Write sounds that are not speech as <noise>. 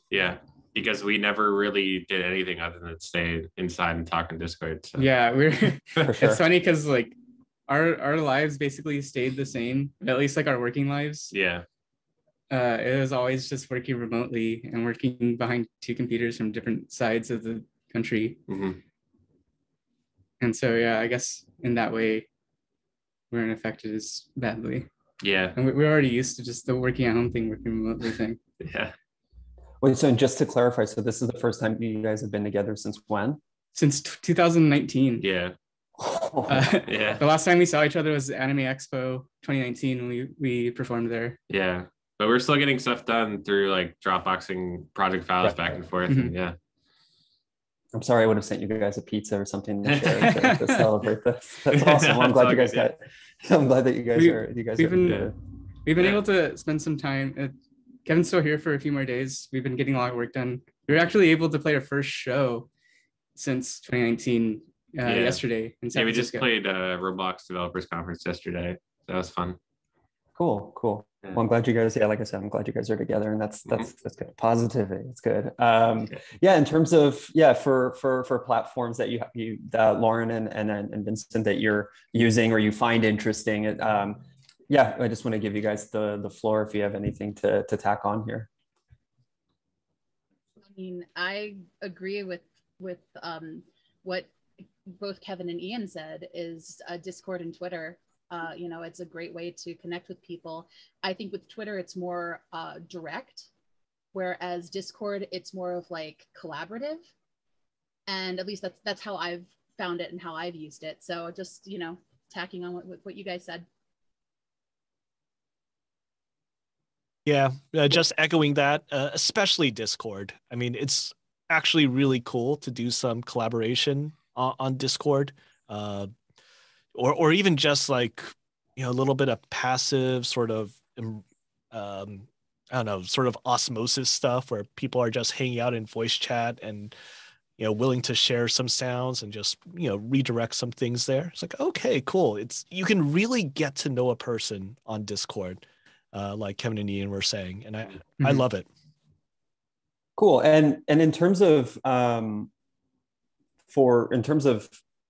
Yeah. Because we never really did anything other than stay inside and talk in Discord. So. Yeah, we're <laughs> sure. it's funny because like our our lives basically stayed the same, at least like our working lives. Yeah. Uh, it was always just working remotely and working behind two computers from different sides of the country. Mhm. And so yeah, I guess in that way, we weren't affected as badly. Yeah. And we, we're already used to just the working at home thing, working remotely thing. <laughs> Yeah. Wait, so just to clarify, so this is the first time you guys have been together since when? Since t- 2019. Yeah. Uh, <laughs> <laughs> Yeah. the last time we saw each other was Anime Expo 2019 when we, we performed there. Yeah. But we're still getting stuff done through like Dropboxing project files Right. back and forth. Mhm. And yeah. I'm sorry, I would have sent you guys a pizza or something to <laughs> share to, to celebrate this. That's awesome. Well, I'm glad you guys good, got. I'm glad that you guys We- are. You guys we've are. been- together. We've been Yeah. able to spend some time. Uh, Kevin's still here for a few more days. We've been getting a lot of work done. We were actually able to play our first show since 2019 uh, Yeah. yesterday in San Yeah. We just Francisco. played uh, Roblox Developers Conference yesterday. That was fun. Cool, cool. Yeah. Well, I'm glad you guys. Yeah, like I said, I'm glad you guys are together, and that's Mhm. that's that's good. Positivity, it's good. Um, Okay. yeah, in terms of yeah, for for for platforms that you you that Lauren and and and Vincent that you're using or you find interesting. it, Um, yeah, I just want to give you guys the the floor if you have anything to to tack on here. I mean, I agree with with um, what both Kevin and Ian said. Is uh, Discord and Twitter. Uh, you know, it's a great way to connect with people. I think with Twitter, it's more uh, direct, whereas Discord, it's more of like collaborative. And at least that's that's how I've found it and how I've used it. So just you know, tacking on what, what you guys said. Yeah, uh, just echoing that, uh, especially Discord. I mean, it's actually really cool to do some collaboration on, on Discord, uh, or or even just like you know a little bit of passive sort of um, um, I don't know, sort of osmosis stuff where people are just hanging out in voice chat and you know willing to share some sounds and just you know redirect some things there. It's like okay, cool. It's you can really get to know a person on Discord uh, like Kevin and Ian were saying, and I I Mhm. love it. Cool. And and in terms of um, for in terms of